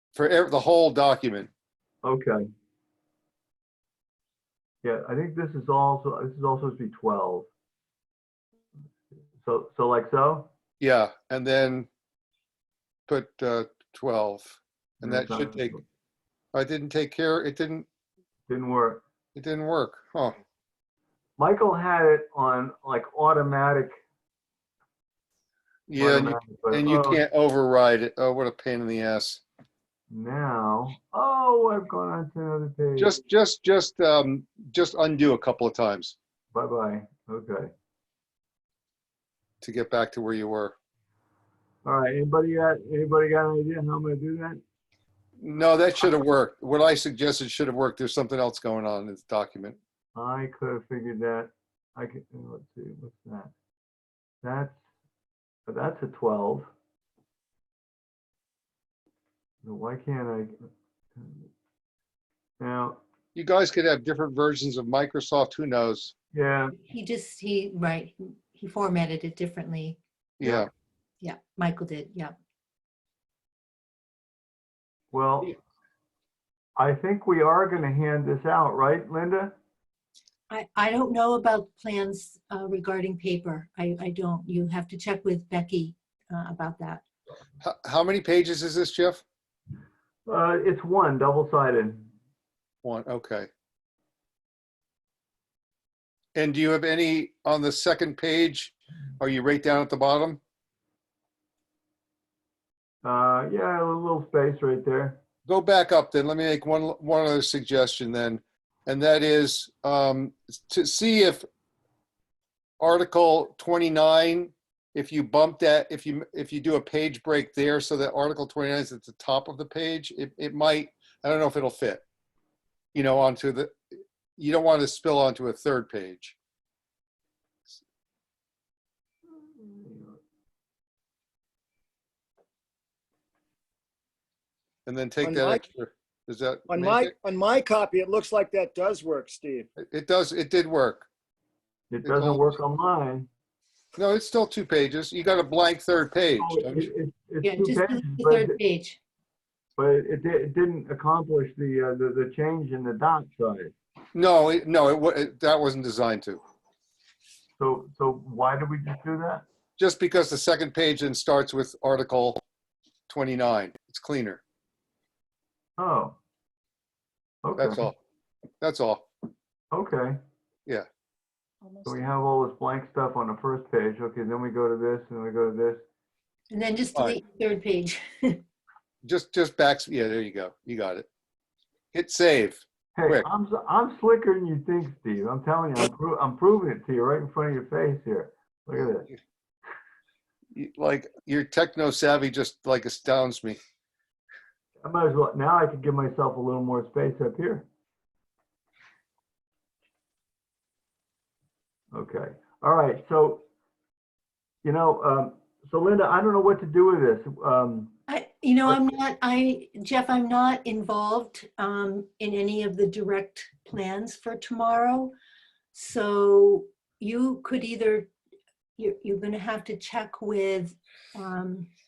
for ev- the whole document. okay. Yeah, I think this is also, this is also supposed to be 12. So, so like so? Yeah, and then put uh, 12. And that should take, I didn't take care, it didn't, Didn't work. it didn't work. Huh. Michael had it on like automatic. Yeah, and you- automatic, but, and you oh, can't override it. Oh, what a pain in the ass. Now, oh, I've gone on to another page. Just, just, just, um, just undo a couple of times Bye-bye. Okay. to get back to where you were. All right, anybody got, anybody got an idea how I'm gonna do that? No, that should have worked. What I suggested should have worked. There's something else going on in this document. I could have figured that, I could, uh, let's see, what's that? That's, but that's a twelve. Now, Why can't I? uh, Now, You guys could have different versions of Microsoft. Who knows? yeah, He just, he, right, he formatted it differently. Yeah. Yeah, Michael did, yeah. well, Yeah. I think we are gonna hand this out, right, Linda? I, I don't know about plans uh, regarding paper. I, I don't. You have to check with Becky uh, about that. H- how many pages is this, Jeff? Uh, it's one, double-sided. One. Okay. And do you have any on the second page? Are you right down at the bottom? Uh, yeah, a little space right there. go back up then. Let me make one one other suggestion then, and that is um, to see if Article 29, if you bump that, if you if you do a page break there, so that Article 29 is at the top of the page, it it might. I don't know if it'll fit. You know, onto the. You don't want to spill onto a third page. And then take On that my- extra. Does that On make my, it? on my copy, it looks like that does work, Steve. It does. It did work. It It's doesn't all- work on mine. No, it's still two pages. You got a blank third page. Oh, don't it- you? it- Yeah, It's two just pages, delete the but third it- page. but it di- it didn't accomplish the, uh, the, the change in the dot size. No, it- no, it, wa- it, that wasn't designed to. So, so why did we just do that? Just because the second page then starts with Article 29. It's cleaner. Oh. Okay. That's all. That's all. Okay, so we have all this blank stuff on the first page. Okay, then we go to this and we go to this. And then just Fine. delete the third page. Just, just back, yeah, there you go. You got it. Hit save. Hey, Quick. I'm, s- I'm slicker than you think, Steve. I'm telling you, I'm pro- I'm proving it to you right in front of your face here. Look at this. You- Like, your techno savvy just like astounds me. I might as well, now I could give myself a little more space up here. Okay, all right, so, you know, um, so Linda, I don't know what to do with this. Um, I, you know, Or- I'm not, I, Jeff, I'm not involved um, in any of the direct plans for tomorrow. So you could either, you're, you're gonna have to check with, um,